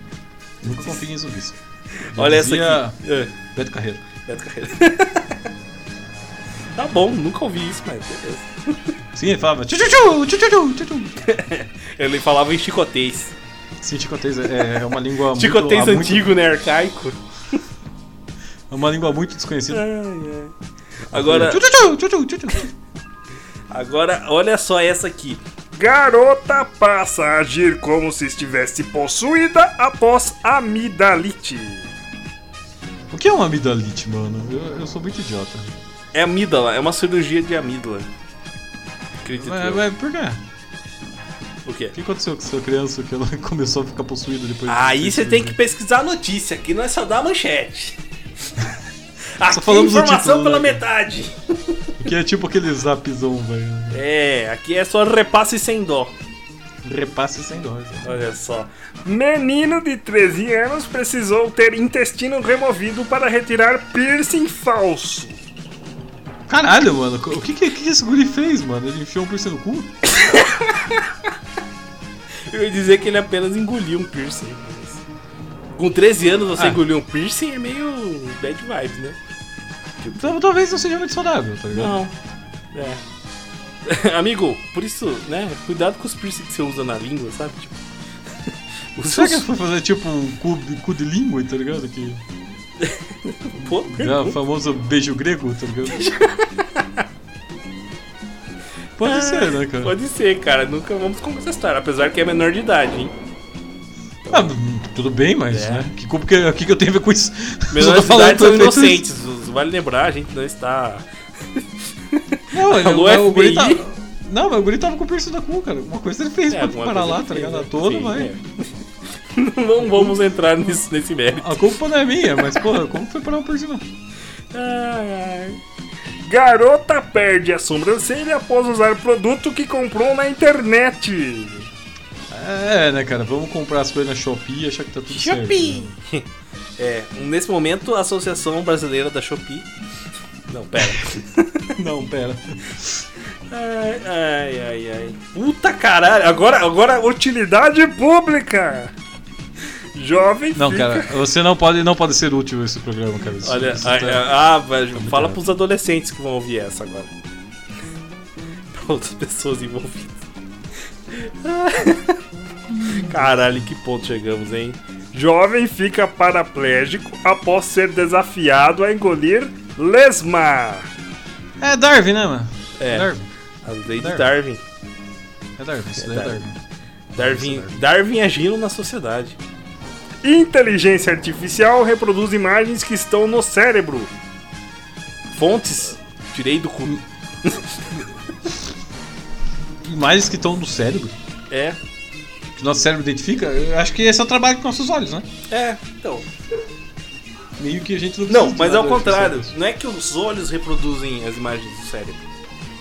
Nunca confia em zumbis. Olha essa aqui. É, Beto Carreiro. Beto Carreiro. tá bom, nunca ouvi isso, mas beleza. Sim, ele falava tchu-tchu-tchu, tchu-tchu-tchu, tchu-tchu. Ele falava em chicotês. Sim, chicotês é, é uma língua muito... Chicotês há muito- antigo, né? Arcaico. É uma língua muito desconhecida. Agora, Tchu-tchu-tchu, tchu-tchu, tchu-tchu. agora, olha só essa aqui. Garota passa a agir como se estivesse possuída após amidalite. O que é um amidalite, mano? Eu, eu sou muito idiota. É amígdala, é uma cirurgia de amígdala. Acredito Ué, eu. ué, por quê? O quê? O que aconteceu com sua criança que ela começou a ficar possuída depois de Aí ter você sido- tem que pesquisar a notícia, aqui não é só dar a manchete. Aqui falamos do informação título, pela né? metade. Que é tipo aquele zapzão, velho. É, aqui é só repasse sem dó. Repasse sem dó. assim. velho. Olha só. Menino de 13 anos precisou ter intestino removido para retirar piercing falso. Caralho, mano. O que, que, que esse guri fez, mano? Ele enfiou um piercing no cu? Eu ia dizer que ele apenas engoliu um piercing. mas- Com 13 anos você Ah. engoliu um piercing é meio bad vibes, né? Tal- Então, Talvez não seja muito saudável, tá ligado? Não. Ah. É. Amigo, por isso, né? Cuidado com os piercing que você usa na língua, sabe? Tipo, os Será que ele seus- foi fazer tipo um cu, cu de língua, tá ligado? Que Pô, é pergunta. o famoso beijo grego, tá ligado? Pode ser, né, cara? Ah, Pode ser, cara. Nunca vamos conversar essa história, apesar que é menor de idade, hein? Ah, hum, tudo bem, mas É. né? Que culpa que, o que, que eu tenho a ver com isso? Só tô Menores de falando idade são pra feito- inocentes. os- Vale lembrar, a gente não está. Não, ele, Alô, o guri FBI? tá- Não, mas o guri tava com o piercing na cu, cara. Uma coisa ele fez pra né, alguma parar É, coisa lá, ele tá fez, ligado? né? A todo, Sim, mas... é. Não vamos entrar nisso, nesse mérito. A culpa não é minha, mas, porra, como foi parar um piercing na cu? Ai, ai. Garota perde a sobrancelha após usar produto que comprou na internet. É, né, cara? Vamos comprar as coisas na Shopee e achar que tá tudo certo. Shopee! É, nesse momento, a Associação Brasileira da Shopee. Não, pera. Shopee! né? Não, pera. ai, ai, ai, ai. Puta caralho, agora, agora. Utilidade pública. Jovem Não, fica... cara, você não pode, não pode ser útil esse programa, cara. Isso- Olha, isso ai, tá- ah, ah, velho, fala complicado. pros adolescentes que vão ouvir essa agora. Pra outras pessoas envolvidas. Caralho, que ponto chegamos, hein? Jovem fica paraplégico após ser desafiado a engolir lesma. É Darwin, né, mano? É. Darwin. A lei de Darwin. Darwin. É Darwin, isso É daí é Darwin. Darwin. Darwin, né? Darwin agindo na sociedade. Inteligência artificial reproduz imagens que estão no cérebro. Fontes, tirei do cu. Imagens que estão no cérebro, É, que nosso cérebro identifica, eu acho que esse é o trabalho com nossos olhos, né? é, então. Meio que a gente não precisa Não, de mas nada ao contrário. especial. Não é que os olhos reproduzem as imagens do cérebro.